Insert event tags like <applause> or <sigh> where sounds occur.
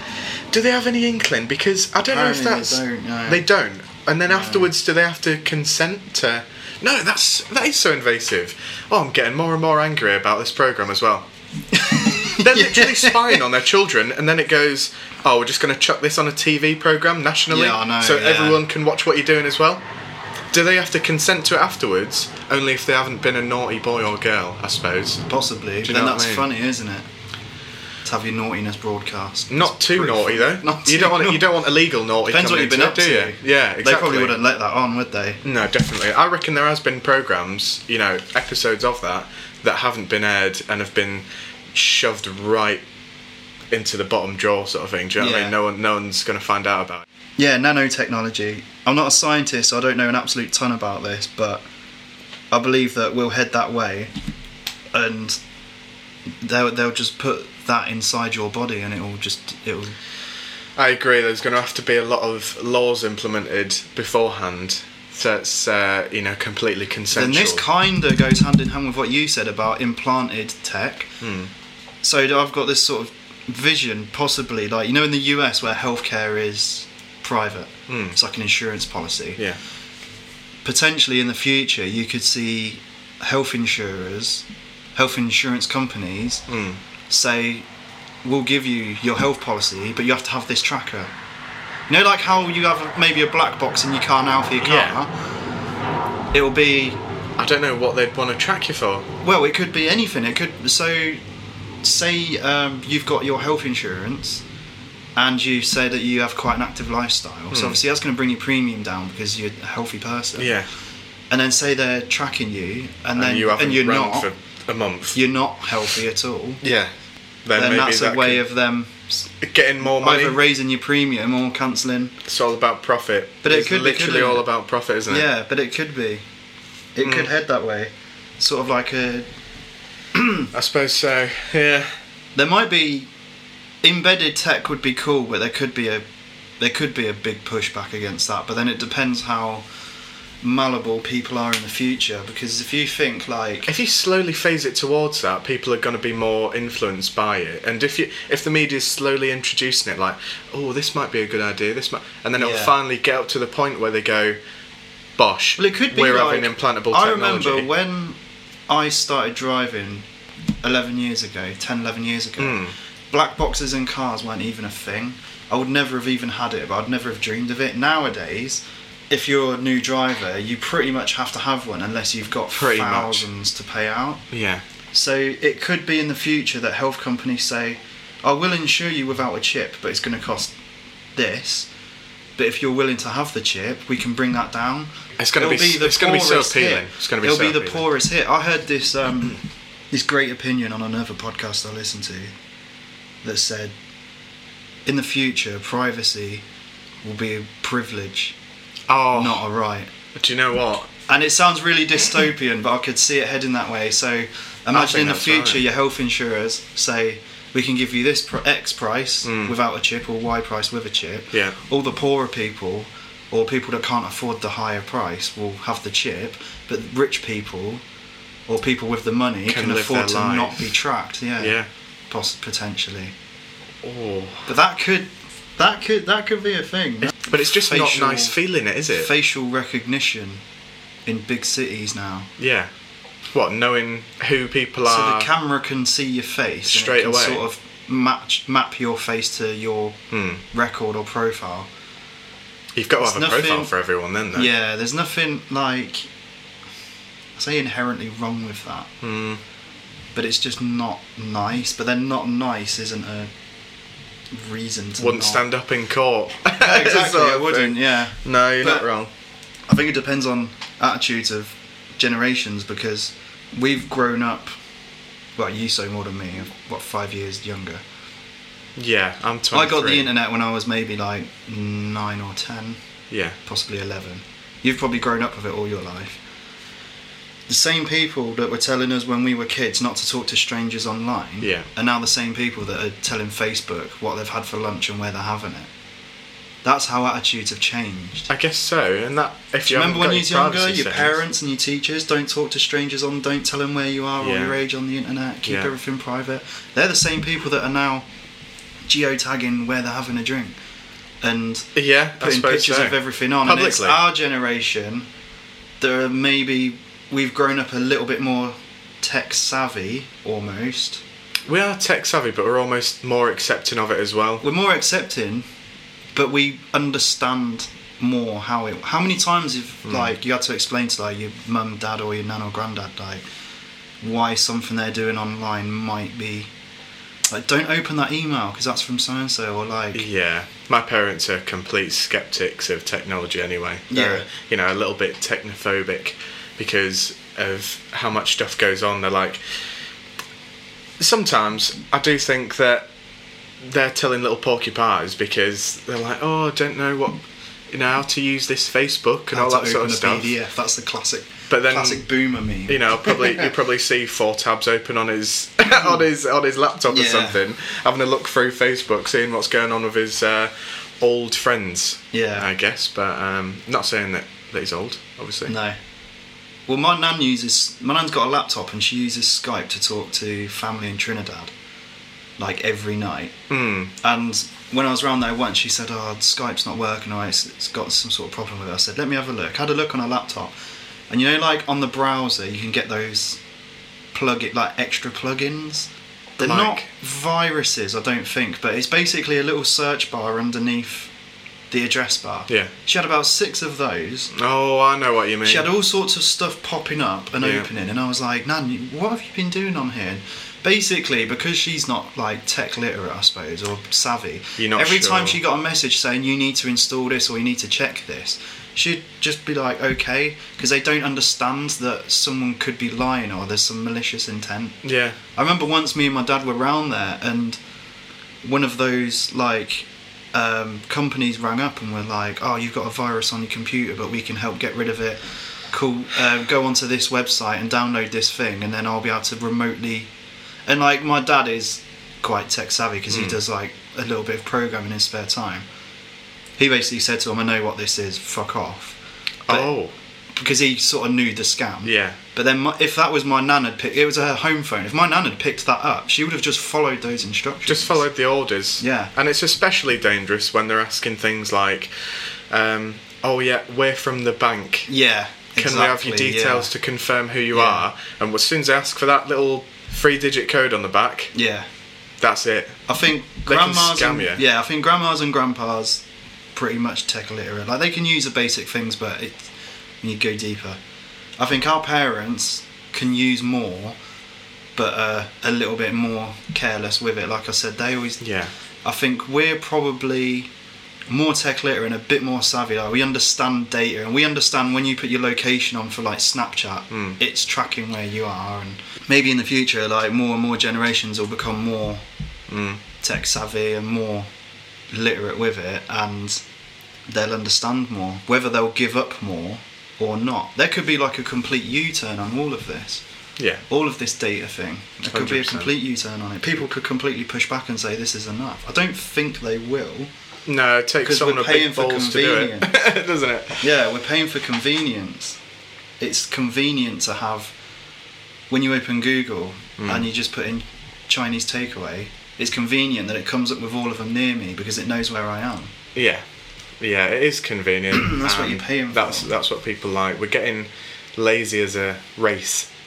Do they have any inkling? Because I don't know if Apparently that's they don't, no. they don't. And then afterwards, do they have to consent to? No, that's that is so invasive. Oh, I'm getting more and more angry about this program <laughs> as well. They're literally spying on their children, and then it goes, "Oh, we're just going to chuck this on a TV program nationally, Yeah, I know, so yeah. everyone can watch what you're doing as well." Do they have to consent to it afterwards? Only if they haven't been a naughty boy or girl, I suppose. Possibly. Do you then know what that's I mean? funny, isn't it? to have your naughtiness broadcast. Not too pretty naughty fun. though. Not you too don't want naughty. you don't want illegal naughty. Depends what you've coming been into up it, to. do you? Yeah, exactly. They probably wouldn't let that on, would they? No, definitely. I reckon there has been programs, you know, episodes of that that haven't been aired and have been shoved right into the bottom jaw, sort of thing. Do you know what I Yeah. mean? No one, no one's going to find out about it. Yeah, nanotechnology. I'm not a scientist, so I don't know an absolute ton about this, but I believe that we'll head that way, and they'll they'll just put that inside your body, and it'll just it'll I agree. There's going to have to be a lot of laws implemented beforehand that's, uh, you know, completely Then consensual. this kind of goes hand in hand with what you said about implanted tech. So I've got this sort of vision, possibly like you know in the US where healthcare is private, it's like an insurance policy. yeah. Potentially in the future, you could see health insurers, health insurance companies Mm. say, "We'll give you your health policy, but you have to have this tracker." You know, like how you have maybe a black box in your car now for your car. Yeah. It'll be I don't know what they'd want to track you for. well, it could be anything. It could so say um, you've got your health insurance, and you say that you have quite an active lifestyle. So obviously that's going to bring your premium down because you're a healthy person. Yeah. And then say they're tracking you, and, then and you haven't and you're run not for a month. you're not healthy at all. yeah. Then, Then maybe that's that a way could- of them s- getting more money. either raising your premium or cancelling. It's all about profit. But it it's could be, literally couldn't it? all about profit, isn't it? Yeah, but it could be. It could Hmm. head that way. Sort of like a I suppose so. Yeah. there might be embedded tech would be cool, but there could be a there could be a big pushback against that. But then it depends how malleable people are in the future. Because if you think like If you slowly phase it towards that, people are going to be more influenced by it. And if you if the media's slowly introducing it, like, oh, this might be a good idea, this might, and then it'll Yeah. finally get up to the point where they go, bosh. well, it could be We're like, having implantable I technology. remember when I started driving 11 years ago, 10, 11 years ago. Mm. Black boxes in cars weren't even a thing. I would never have even had it, but I'd never have dreamed of it. Nowadays, if you're a new driver, you pretty much have to have one unless you've got Pretty much. thousands to pay out. Yeah. So it could be in the future that health companies say, I will insure you without a chip, but it's going to cost this. But if you're willing to have the chip, we can bring that down. It's going to It'll be, it's going to be so poorest hit. appealing. It's going to be It'll be so the appealing. poorest hit. I heard this um, this great opinion on another podcast I listened to that said, in the future, privacy will be a privilege, Oh, not a right. do you know what? And it sounds really dystopian, but I could see it heading that way. So imagine in the that's future, right. your health insurers say, we can give you this pr- X price without a chip or Y price with a chip. Hmm. Yeah. All the poorer people or people that can't afford the higher price will have the chip, but rich people or people with the money Can can, live afford to their life. not be tracked. Yeah. Yeah. Poss- potentially. Oh. But that could. That could that could be a thing. But it's just Facial- not nice feeling it, is it? Facial recognition in big cities now. Yeah. What, knowing who people So are? the camera can see your face Straight and it away. can Sort of match map your face to your Hmm. record or profile. You've got to It's have a nothing- profile for everyone then, though. Yeah, there's nothing like I say inherently wrong with that, Mm, but it's just not nice. But then not nice isn't a reason to wouldn't not. <laughs> stand <laughs> up in court. <laughs> Yeah, exactly, Sort I of wouldn't. thing. Yeah, No, you're not But- wrong. I think it depends on attitudes of generations because we've grown up. Well, you so more than me. What five years younger? Yeah, I'm 23. I got the internet when I was maybe like nine or ten, Yeah. possibly eleven. You've probably grown up with it all your life. The same people that were telling us when we were kids not to talk to strangers online Yeah. are now the same people that are telling Facebook what they've had for lunch and where they're having it. That's how attitudes have changed. I guess so. And that, if Do you haven't remember when got you was younger, privacy your settings- parents and your teachers don't talk to strangers on, don't tell them where you are or Yeah. your age on the internet, keep Yeah. everything private. They're the same people that are now geotagging where they're having a drink and Yeah, I putting suppose pictures so. of everything on. And it's Publicly. our generation that are maybe we've grown up a little bit more tech savvy almost. We are tech savvy, but we're almost more accepting of it as well. We're more accepting, but we understand more how it. How many times have Hmm. like you had to explain to like your mum, dad, or your nan or granddad like why something they're doing online might be like don't open that email because that's from so and so or like Yeah, my parents are complete skeptics of technology anyway. They're, Yeah. you know, a little bit technophobic because of how much stuff goes on. They're like, sometimes I do think that they're telling little porcupines because they're like, oh, I don't know what, you know, how to use this Facebook and how all to that sort open of a stuff. PDF. That's the classic, But then- classic boomer meme. You know, <laughs> probably you probably see four tabs open on his <laughs> on his on his laptop or Yeah. something, having a look through Facebook, seeing what's going on with his uh, old friends. Yeah. I guess, but um, not saying that, that he's old, obviously. No. Well, my nan uses. My nan's got a laptop and she uses Skype to talk to family in Trinidad, like every night. Hmm. And when I was around there once, she said, "Oh, Skype's not working. Or it's, it's got some sort of problem with it." I said, "Let me have a look." had a look on her laptop, and you know, like on the browser, you can get those plug it like extra plugins. They're not Like? viruses, I don't think, but it's basically a little search bar underneath the address bar. Yeah. She had about six of those. Oh, I know what you mean. She had all sorts of stuff popping up and Yeah. opening, and I was like, Nan, you- what have you been doing on here? And basically, because she's not like tech literate, I suppose, or savvy, You're not every sure. time she got a message saying you need to install this or you need to check this, she'd just be like, okay, because they don't understand that someone could be lying or there's some malicious intent. yeah. I remember once me and my dad were round there, and one of those like um, companies rang up and were like, "Oh, you've got a virus on your computer, but we can help get rid of it. Cool, uh, go onto this website and download this thing, and then I'll be able to remotely." And like my dad is quite tech savvy because he does like a little bit of programming in his spare time. He basically said to him, "I know what this is. Fuck off." But- oh, because he sort of knew the scam. Yeah. But then, my, if that was my nan had picked, it was her home phone. If my nan had picked that up, she would have just followed those instructions. just followed the orders. Yeah. And it's especially dangerous when they're asking things like, um, oh, yeah, we're from the bank. Yeah. Can we have your exactly, details to confirm who you Yeah. are? And as soon as they ask for that little three digit code on the back, Yeah. yeah. that's it. I think They can grandmas. scam and, you. Yeah, I think grandmas and grandpas pretty much tech illiterate. Like they can use the basic things, but it, you go deeper. I think our parents can use more, but uh, a little bit more careless with it. Like I said, they always Yeah. I think we're probably more tech literate and a bit more savvy. Like we understand data and we understand when you put your location on for like Snapchat, it's tracking where you are. And maybe in the future, like more and more generations will become more Mm. tech savvy and more literate with it, and they'll understand more. Whether they'll give up more or not, there could be like a complete U-turn on all of this Yeah. all of this data thing. There could be a 100%. complete U-turn on it. People could completely push back and say this is enough. I don't think they will. No, it takes 'Cause we're someone a paying big for balls to do it, <laughs> doesn't it? Yeah, we're paying for convenience. It's convenient to have when you open Google and you just put in Chinese takeaway. It's convenient that it comes up with all of them near me because it knows where I am. Yeah, yeah, it is convenient. <clears throat> That's what and you're paying That's for. that's what people like. We're getting lazy as a race,